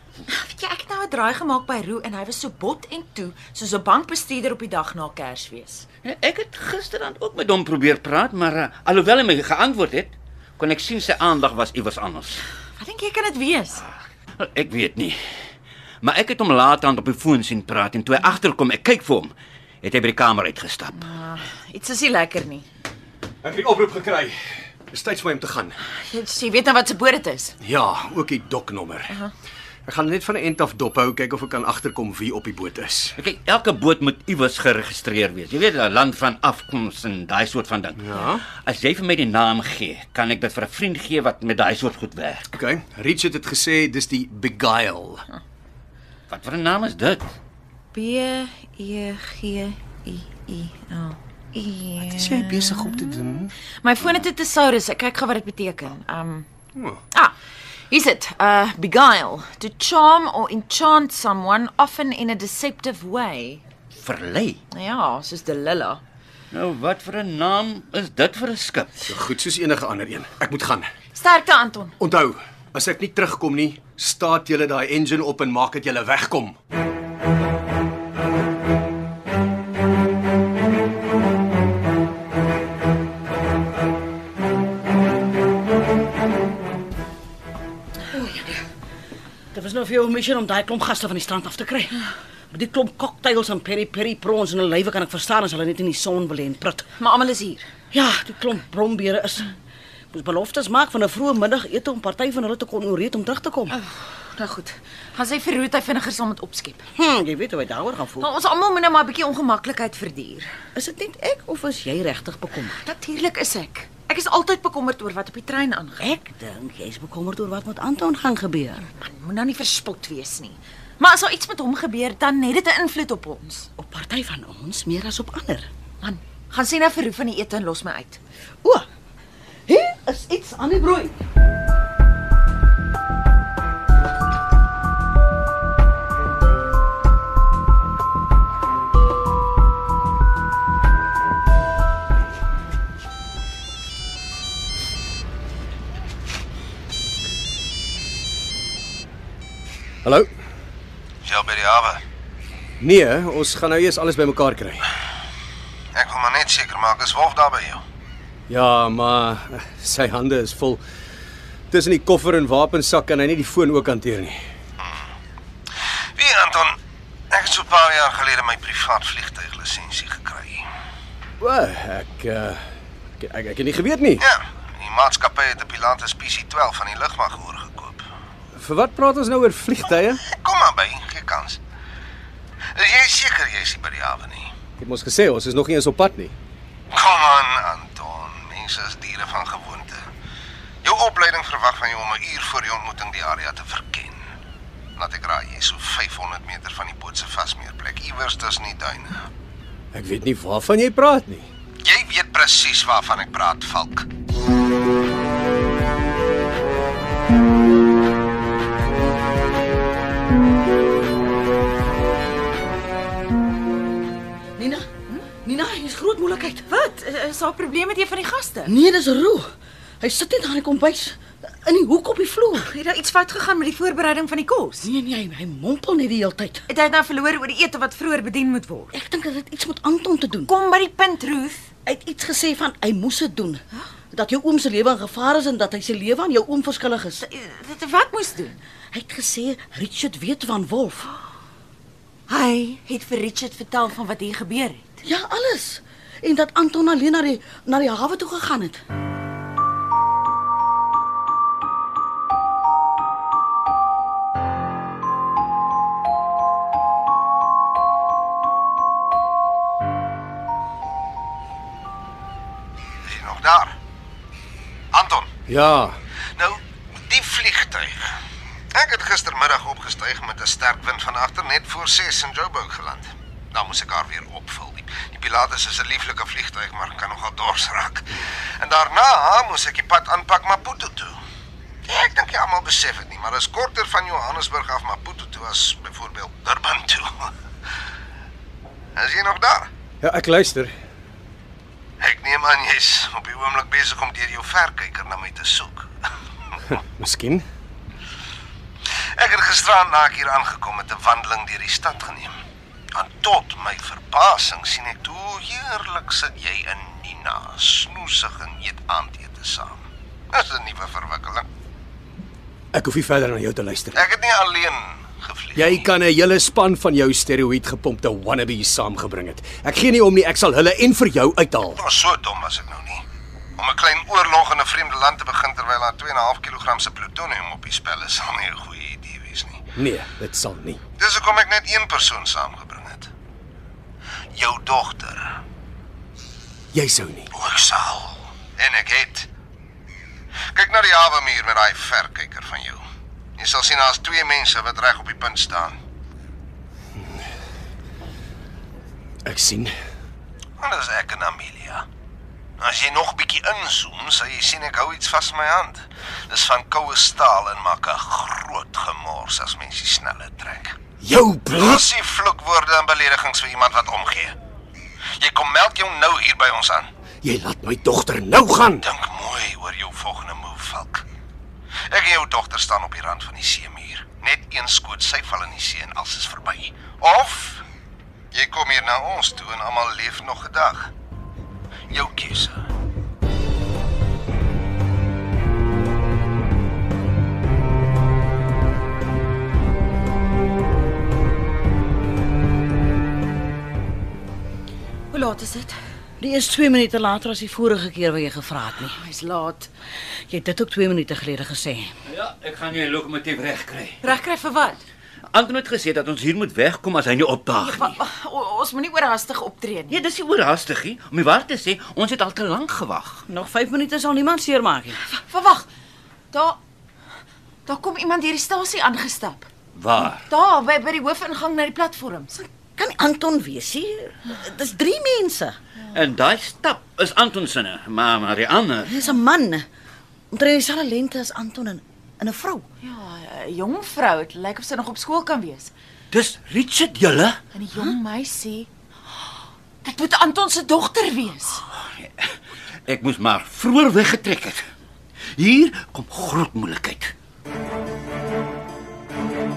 Weet jy ek het nou 'n draai gemaak by Roo en hy was so bot en toe soos 'n bankbestuurder op die dag na Kersfees. Ja, Ek het gisterand ook met hom probeer praat, maar uh, alhoewel hy my geantwoord het, kon ek sien sy aandag was iewers anders. Wat dink jy kan dit wees? Wel, Ek weet nie. Maar ek het hom later aan op die foon sien praat en toe hy agterkom, ek kyk vir hom, het hy by die kamer uitgestap. Iets is nie lekker nie. Ek het die oproep gekry. Dis tyd vir my om te gaan. Jy, jy weet nou wat se boord dit is. Ja, ook die doknommer. Ek gaan net van 'n end af dop hou, kyk of ek kan agterkom wie op die boot is. Kyk, elke boot moet iewers geregistreer wees. Jy weet, 'n land van afkoms en daai soort van ding. Ja. As jy vir my die naam gee, kan ek dit vir 'n vriend gee wat met daai soort goed werk. OK. Richard het gesê dis die Beguile. Wat vir 'n naam is dit? B E G I I O. E. Is jy besig om te doen? My foon het 'n thesaurus. Ek kyk gou wat dit beteken. Um Oh. ah. Is it uh beguile to charm or enchant someone often in a deceptive way? Verlei. Ja, soos Delilla. Nou, wat vir 'n naam is dit vir 'n skip? So goed soos enige ander een. Ek moet gaan. Sterkte Anton. Onthou, as ek nie terugkom nie, staat julle daai engine op en maak dat julle wegkom. was nou vir jou 'n missie om daai klomp gaste van die strand af te kry. Met die klomp cocktails en peri-peri prawns en 'n lywe kan ek verstaan as hulle net in die son wil lê en prut. Maar almal is hier. Ja, die klomp brombere is moes beloftes maak van 'n vroeë middagete om party van hulle te kon ooreet om terug te kom. Nou goed. Gaan sy vir Roet hy vinniger saam met opskep. Hm, jy weet hoe hy daaroor gaan voel. Maar ons almal moet nou maar 'n bietjie ongemaklikheid verduur. Is dit net ek of is jy regtig bekommerd? Natuurlik is ek. Ek is altyd bekommerd oor wat op die trein aangaan. Ek dink jy's bekommerd oor wat met Anton gaan gebeur. Man, moet nou nie verspot wees nie. Maar as daar iets met hom gebeur, dan het dit 'n invloed op ons. Op party van ons meer as op ander. Man, gaan sien nou vir Roet van die ete en los my uit. O. Hier is iets aan die broei. Hallo? Is jy al by die hawe? Nee, ons gaan nou eers alles bymekaar kry. Ek wil maar net seker maak is Wolf daar by jou. Ja, maar sy hande is vol. Tussen die koffer en wapensak kan hy nie die foon ook hanteer nie. Wie Anton? Ek het so 'n paar jaar gelede my privaat vliegtuiglisensie gekry. O, ek uh ek ek, ek het nie geweet nie. Ja, die maatskappy het 'n Pilatus PC12 van die lugmag oorgekoop. Vir wat praat ons nou oor vliegtye? Kom maar by, gee kans. Is jy seker jy's nie by die hawe nie? Ek het mos gesê ons is nog nie eens op pad nie. Kom aan, Anton. Mense is diere van gewoonte. Jou opleiding verwag van jou om 'n uur voor die ontmoeting die area te verken. Laat ek raai, jy's so 500 meter van die boot se vasmeerplek, iewers tussen die duine. Ek weet nie waarvan jy praat nie. Jy weet presies waarvan ek praat, Valk. Nina, hm? Nina, hier's groot moeilikheid. Wat? Eh, Is daar 'n probleem met een van die gaste? Nee, dis Roo. Hy sit net daar in die kombuis in die hoek op die vloer. Het daar iets fout gegaan met die voorbereiding van die kos? Nee nee, hy, hy mompel net die hele tyd. Het hy dit nou verloor oor die ete wat vroeër bedien moet word? Ek dink dit het iets met Anton te doen. Kom by die punt, Ruth. Hy het iets gesê van hy moes dit doen. Dat jou oom se lewe in gevaar is en dat hy sy lewe aan jou oom verskillig is. Dit Eh, wat moes doen? Hy het gesê Richard weet van Wolf. Hy het vir Richard vertel van wat hier gebeur het. Ja, alles. En dat Anton alleen na die na die hawe toe gegaan het. Is jy nog daar? Anton, Ja, nou die vliegtuig. Ek het gistermiddag opgestyg met 'n sterk wind van agter net voor 6 in Joburg geland. Dan moes ek haar weer opvul. Die, die Pilatus is 'n lieflike vliegtuig, maar kan nogal dors raak. En daarna moes ek die pad aanpak Maputo toe. Ja, Ek dink jy almal besef dit nie, maar is korter van Johannesburg af Maputo toe as byvoorbeeld Durban toe. As jy nog daar? ja ek luister. Ek neem aan jy's op die oomblik besig om deur jou verkyker na my te soek. Miskien. Ek het gisteraan na ek hier aangekom met 'n wandeling deur die stad geneem. En tot my verbasing sien ek hoe heerlik sit jy in Nina, snoesig en eet aandete saam. Dis 'n nuwe verwikkeling. Ek hoef nie verder na jou te luister. Ek het nie alleen gevlieg. Jy nie. kan 'n hele span van jou steroïd gepompte wannabes saamgebring het. Ek gee nie om nie, ek sal hulle en vir jou uithaal. Ek was so dom as ek nou nie om 'n klein oorlog in 'n vreemde land te begin terwyl daar 2.5 kg se plutonium op die spel is, sal nie 'n goeie idee wees nie. Nee, dit sal nie. Dis hoekom ek net een persoon saamgebring het. Jou dogter. Jy sou nie. Ek sal. En ek het. Kyk na die hawe muur met daai verkyker van jou. Jy sal sien daar's twee mense wat reg op die punt staan. Ek sien. Hulle is ek en Amelia. As jy nog bietjie inzoom, sal jy sien ek hou iets vas in my hand. Dis van koue staal en maak 'n groot gemors as mens die snelle trek. Jou blus. Losie vloekwoorde en beledigings vir iemand wat omgee. Jy kom meld jou nou hier by ons aan. Jy laat my dogter nou gaan. Dink mooi oor jou volgende move, Falk. Ek en jou dogter staan op die rand van die seemuur. Net een skoot, sy val in die see en alles is verby. Of jy kom hier na ons toe en almal leef nog 'n dag. Jou keuse. laat is dit? Die is 2 minute later as die vorige keer wat jy gevra het nie. Hy's laat. Jy het dit ook 2 minute gelede gesê. Ja, ek gaan jou lokomotief regkry. Regkry vir wat? Anton het gesê dat ons hier moet wegkom as hy nie opdaag Wa- nie. o- Ons moenie oorhaastig optree nie. Nee, dis nie oorhaastig nie. Om die waar te sê, ons het al te lank gewag. Nog 5 minute sal niemand seermaak nie. Ja. Verwag. Daar daar kom iemand hierdie stasie aangestap. Waar? Daar by by die hoofingang na die platforms. Kan nie Anton wees hier? Dis 3 mense. En daai stap is Anton se, maar maar die ander. Dis 'n man. Omtrent dieselfde lengte as Anton en en 'n vrou. Ja, 'n jong vrou, dit lyk of sy nog op skool kan wees. Dis Richard julle. En die jong meisie Dit moet Anton se dogter wees. Ek moes maar vroeër weggetrek het. Hier kom groot moeilikheid.